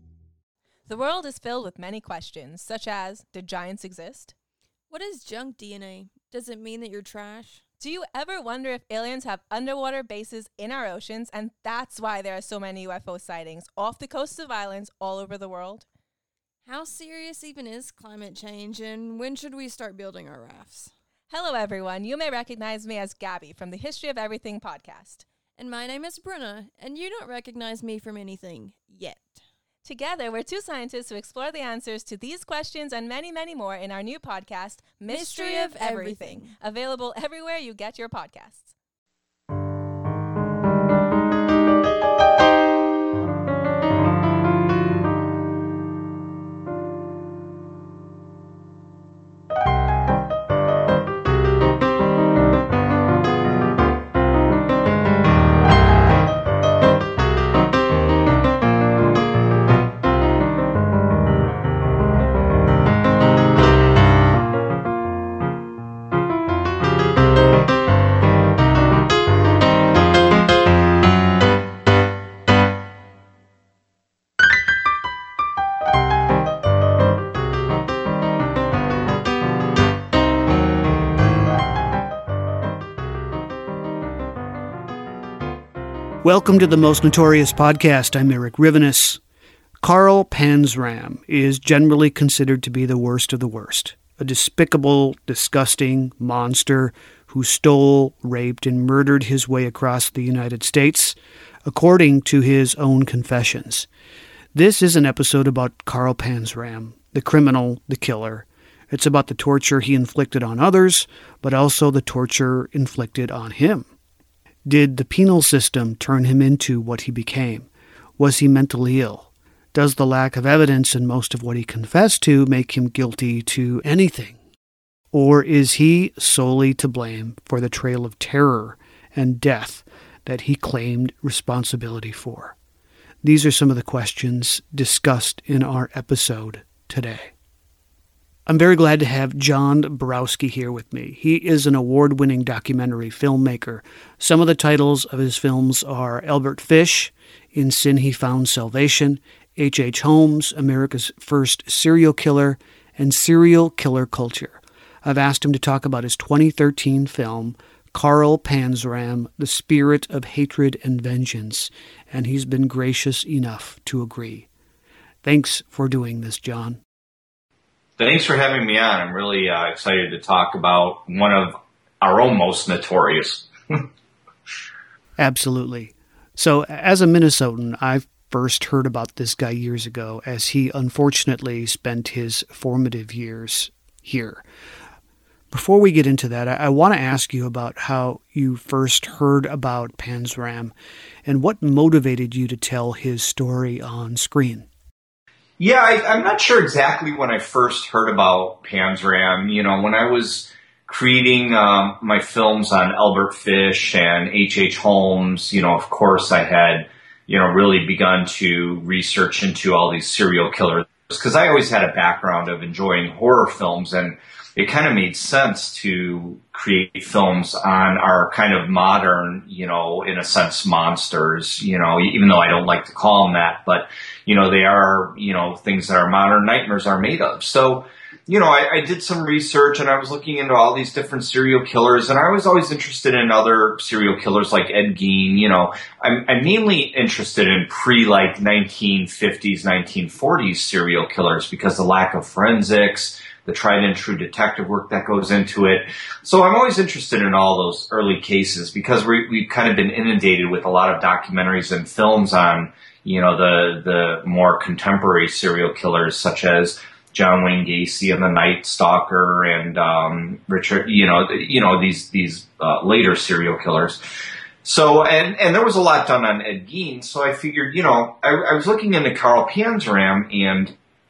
The world is filled with many questions, such as Did giants exist? What is junk DNA? Does it mean that you're trash? Do you ever wonder if aliens have underwater bases in our oceans and that's why there are so many UFO sightings off the coasts of islands all over the world? How serious even is climate change and when should we start building our rafts? Hello, everyone. You may recognize me as Gabby from the History of Everything podcast. And my name is Bruna, and you don't recognize me from anything yet. Together, we're two scientists who explore the answers to these questions and many, many more in our new podcast, Mystery, Mystery of Everything, Everything. available everywhere you get your podcasts. Welcome to the Most Notorious Podcast. I'm Eric Rivenes. Carl Panzram is generally considered to be the worst of the worst. A despicable, disgusting monster who stole, raped, and murdered his way across the United States, according to his own confessions. This is an episode about Carl Panzram, the criminal, the killer. It's about the torture he inflicted on others, but also the torture inflicted on him. Did the penal system turn him into what he became? Was he mentally ill? Does the lack of evidence in most of what he confessed to make him guilty to anything? Or is he solely to blame for the trail of terror and death that he claimed responsibility for? These are some of the questions discussed in our episode today. I'm very glad to have John Borowski here with me. He is an award winning documentary filmmaker. Some of the titles of his films are Albert Fish, In Sin He Found Salvation, H.H. H. Holmes, America's First Serial Killer, and Serial Killer Culture. I've asked him to talk about his 2013 film, Carl Panzram, The Spirit of Hatred and Vengeance, and he's been gracious enough to agree. Thanks for doing this, John. Thanks for having me on. I'm really uh, excited to talk about one of our own most notorious. Absolutely. So, as a Minnesotan, I first heard about this guy years ago as he unfortunately spent his formative years here. Before we get into that, I, I want to ask you about how you first heard about Panzram and what motivated you to tell his story on screen. Yeah, I, I'm not sure exactly when I first heard about Panzram. You know, when I was creating um, my films on Albert Fish and H.H. H. Holmes, you know, of course I had, you know, really begun to research into all these serial killers because I always had a background of enjoying horror films and it kind of made sense to create films on our kind of modern, you know, in a sense, monsters, you know, even though I don't like to call them that, but, you know, they are, you know, things that our modern nightmares are made of. So, you know, I, I did some research and I was looking into all these different serial killers and I was always interested in other serial killers like Ed Gein, you know, I'm, I'm mainly interested in pre like 1950s, 1940s serial killers because the lack of forensics, the tried and true detective work that goes into it. So I'm always interested in all those early cases because we, we've kind of been inundated with a lot of documentaries and films on, you know, the, the more contemporary serial killers such as John Wayne Gacy and the Night Stalker and, um, Richard, you know, you know, these, these, uh, later serial killers. So, and, and there was a lot done on Ed Gein, so I figured, you know, I, I was looking into Carl Panzram and,